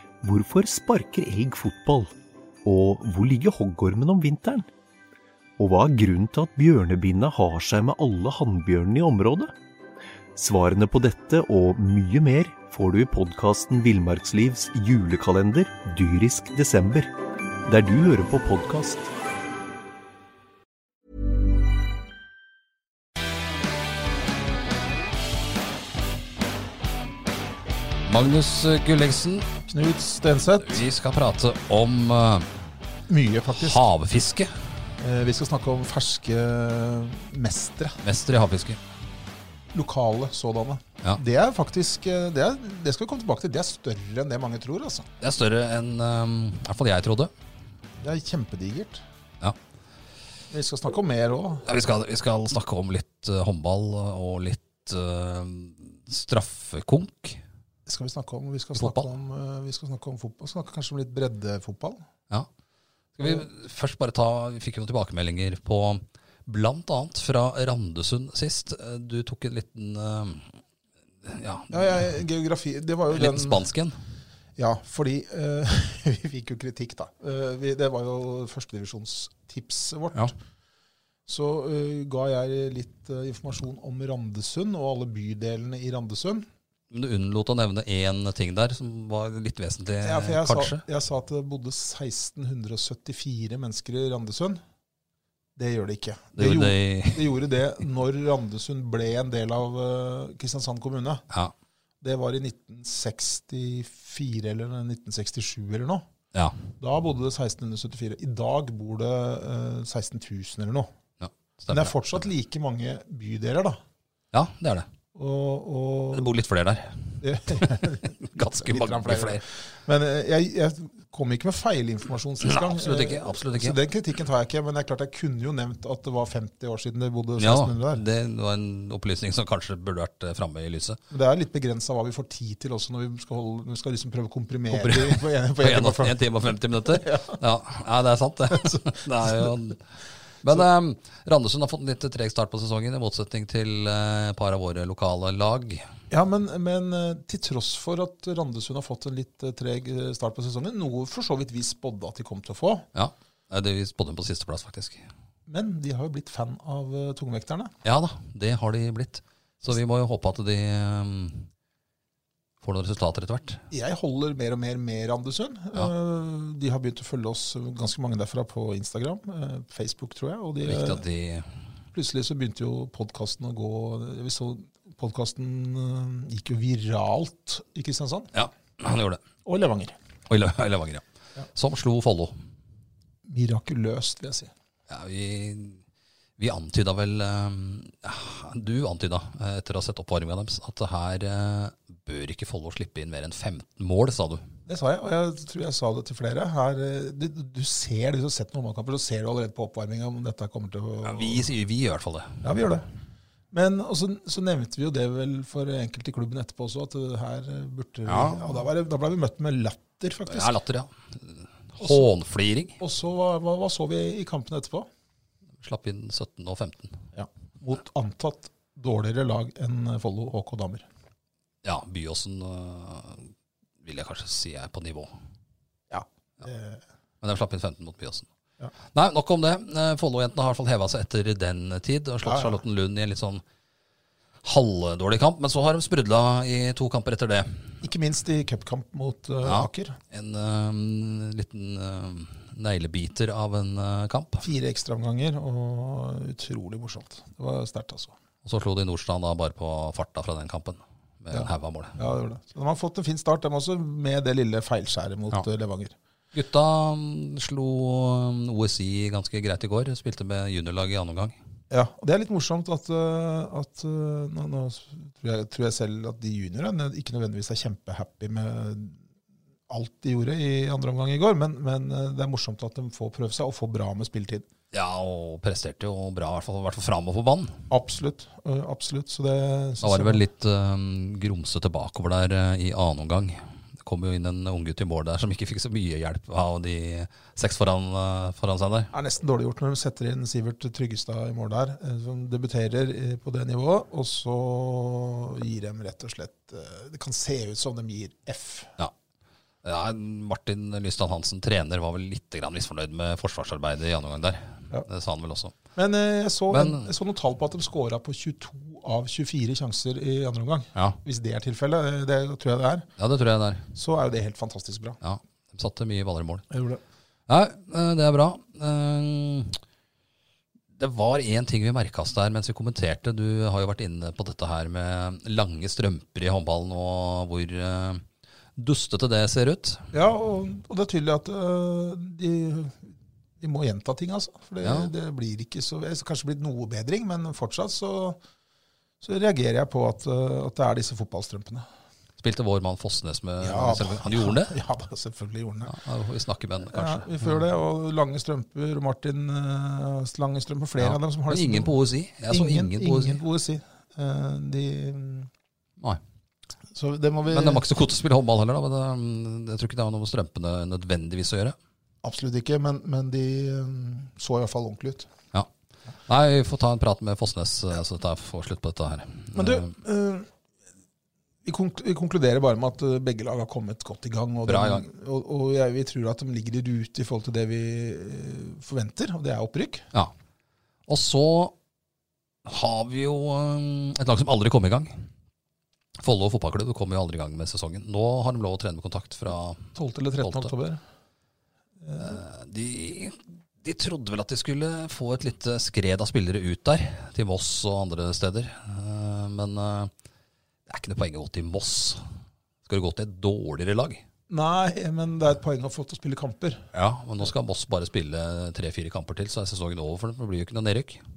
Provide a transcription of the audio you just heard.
Hvorfor sparker elg fotball? Og hvor ligger hoggormen om vinteren? Og hva er grunnen til at bjørnebinna har seg med alle hannbjørnene i området? Svarene på dette og mye mer får du i podkasten Villmarkslivs julekalender dyrisk desember, der du hører på podkast. Magnus Gulliksen, Knut Stenseth. vi skal prate om eh, Mye, faktisk. havfiske. Eh, Vi skal snakke om ferske mestere. Mester i havfiske. Lokale sådanne. Ja. Det er faktisk eh, det, er, det skal vi komme tilbake til. Det er større enn det mange tror. altså. Det er større enn eh, i hvert fall jeg trodde. Det er kjempedigert. Ja. Vi skal snakke om mer òg. Ja, Vi skal, vi skal snakke om litt eh, håndball og litt eh, straffekonk. Skal vi, snakke om, vi, skal snakke Fotball. om, eh, vi skal snakke om fotball. Snakke kanskje om litt breddefotball. Ja. Skal vi først bare ta Vi fikk jo noen tilbakemeldinger på blant annet fra Randesund sist. Eh, Du tok en liten eh, ja, Ja, ja, geografi Det var jo en liten den spansken. Ja, fordi eh, vi fikk jo kritikk, da. Eh, vi, det var jo førstedivisjonstipset vårt. Ja. Så eh, ga jeg litt eh, informasjon om Randesund og alle bydelene i Randesund. Men du unnlot å nevne én ting der som var litt vesentlig, Ja, for jeg, Eh, kanskje. sa, jeg sa at det bodde 1674 mennesker i Randesund. Det gjør det ikke. Det gjorde gjorde, det i det gjorde det når Randesund ble en del av eh, Kristiansand kommune. Ja. Det var i 1964 eller 1967 eller noe. ja. Da bodde det 1674. I dag bor det eh, 16 000 eller noe. Men Stemmer. det er fortsatt like mange bydeler, da. Ja, det er det. Og, Det og bor litt flere der. Ganske Litt mange flere. flere. Men eh, jeg, jeg kom ikke med feilinformasjon sist Nei, gang. absolutt ikke. Eh, absolutt Så ikke. den kritikken tar jeg ikke. Men det er klart jeg kunne jo nevnt at det var 50 år siden det bodde Ja, 1600 der. det var en opplysning som kanskje burde vært eh, framme i lyset. Men det er litt begrensa hva vi får tid til også når vi skal, holde, når vi skal liksom prøve å komprimere Komprim- det på en, på På en, en på en, en time og 50 minutter. Ja, Nei, det er sant, det. det er jo en... Men eh, Randesund har fått en litt treg start på sesongen, i motsetning til eh, et par av våre lokale lag. Ja, men, men eh, til tross for at Randesund har fått en litt eh, treg eh, start på sesongen, noe for så vidt vi spådde at de kom til å få, Ja, eh, det Vi spådde dem på sisteplass, faktisk. men de har jo blitt fan av eh, tungvekterne. Ja da, det har de blitt. Så vi må jo håpe at de eh, får noen resultater etter hvert. Jeg holder mer og mer med Randesund. Ja. Eh, De har begynt å følge oss, eh, ganske mange derfra, på Instagram, eh, Facebook, tror jeg. Og Det er viktig de, eh, at de plutselig så begynte jo podkasten å gå eh, Vi så podkasten gikk jo viralt i Kristiansand Ja, han gjorde det. og Levanger. Og i Lø- i Levanger, ja. Som slo Follo. Mirakuløst, vil jeg si. Ja, vi, vi antyda vel eh, Du antyda, eh, etter å ha sett oppvarminga deres, at det her eh, bør ikke Follo slippe inn mer enn 15 mål, sa du. Det sa jeg, og jeg tror jeg sa det til flere. Her, eh, du, du ser, Hvis du har sett noen håndballkamper, så ser du allerede på oppvarminga om dette kommer til å Ja, vi, sier- vi gjør i hvert fall det. Ja, vi gjør det. Men og så, så nevnte vi jo det vel for enkelte i klubben etterpå også, at eh, her eh, burde vi, ja. Ja. da, var det, da ble vi møtt med latter, faktisk. Det er latter, ja. Hånfliring. Og så hva, hva, hva så vi i kampen etterpå? Slapp inn 17 og 15. Mot antatt dårligere lag enn Follo HK Damer. Ja, Byåsen eh, vil jeg kanskje si er på nivå. Eh, Men de slapp inn 15 mot Byåsen. Ja. Nei, nok om det. Eh, Follo-jentene har i hvert fall heva seg etter den tid og slått Ja, ja. Charlottenlund i en litt sånn halvdårlig kamp. Men så har de sprudla i to kamper etter det. Ikke minst i cupkamp mot eh, Ja. Aker. En eh, liten eh, neglebiter av en eh, kamp. Fire ekstraomganger, og utrolig morsomt. Det var sterkt, altså. Og så slo de Nordstrand da bare på farta fra den kampen. Med en haug av mål. Ja, det var det. Så de har fått en fin start, de også, med det lille feilskjæret mot Ja. eh, Levanger. Gutta mm, slo eh, OSI ganske greit i går. Spilte med juniorlag i annen omgang. Ja, og Det er litt morsomt at, eh, at eh, nå, nå tror, jeg, tror jeg selv at de juniorene ikke nødvendigvis er kjempehappy med alt de gjorde i andre omgang i går, men, men eh, det er morsomt at de får prøve seg og får bra med spilletid. Ja, og presterte jo bra, i hvert fall, i hvert fall framover på banen. Absolutt. eh, absolutt. Så det Da var det vel litt eh, grumsete bakover der eh, i annen omgang. Det kom jo inn en unggutt i mål der som ikke fikk så mye hjelp av de seks foran, eh, foran seg der. er nesten dårlig gjort når de setter inn Sivert Tryggestad i mål der, eh, som debuterer eh, på det nivået. Og så og gir dem rett og slett eh, Det kan se ut som de gir F. Ja, Martin Lystad Hansen, trener, var vel litt grann misfornøyd med forsvarsarbeidet i andre omgang der. Ja. Det sa han vel også. Men eh, jeg så, Men- jeg så noen tall på at de scora på 22 av 24 sjanser i andre omgang. Ja, Hvis det er tilfellet, eh, det tror jeg det er, ja det tror jeg det er. så er jo det helt fantastisk bra. Ja, De satte mye baller i mål. Jeg gjorde det. Nei, eh, det er bra. Eh, Det var én ting vi merka oss der mens vi kommenterte. Du har jo vært inne på dette her med lange strømper i håndballen og hvor eh, dustete det ser ut. Ja, og, og det er tydelig at øh, de, de må gjenta ting, altså. For det, Ja. det blir ikke så det er Kanskje blitt noe bedring, men fortsatt så, så reagerer jeg på at, øh, at det er disse fotballstrømpene. Spilte vår mann Fossnes med Ja, Han gjorde han det? Ja, da, selvfølgelig gjorde han det. Ja, vi snakker med han, Ja, kanskje. vi føler det, og lange strømper, Martin øh, lange strømper, flere Ja, av dem som har Men disse- ingen poesi. Jeg så Altså, ingen, poesi. Ingen poesi. Eh, de, Nei. så det må vi Men det var ikke så godt å spille håndball heller, da. Men det, mm, jeg tror ikke det har noe med strømpene nødvendigvis å gjøre. absolutt ikke, men, men de øh, så i hvert fall ordentlig ut. Nei, vi får ta en prat med Fossnes, eh, så dette får slutt på dette her. Men du, Eh, eh, vi, konk vi konkluderer bare med at eh, begge lag har kommet godt i gang. Og, Bra i de- gang. og, og jeg, vi tror at de ligger i rute i forhold til det vi eh, forventer, og det er opprykk. Ja. Og så har vi jo eh, et lag som aldri kom i gang. Follo fotballklubb kom jo aldri i gang med sesongen. Nå har de lov å trene med kontakt fra 12. eller 13. Tolvte. oktober. eh, de, de trodde vel at de skulle få et lite skred av spillere ut der, til Moss og andre steder. Eh, Men eh, det er ikke noe poeng å gå til Moss. Skal du gå til et dårligere lag? Nei, men det er et poeng å få til å spille kamper. Ja, men nå skal Moss bare spille tre-fire kamper til, så er sesongen over for dem. for Det blir jo ikke noe nedrykk.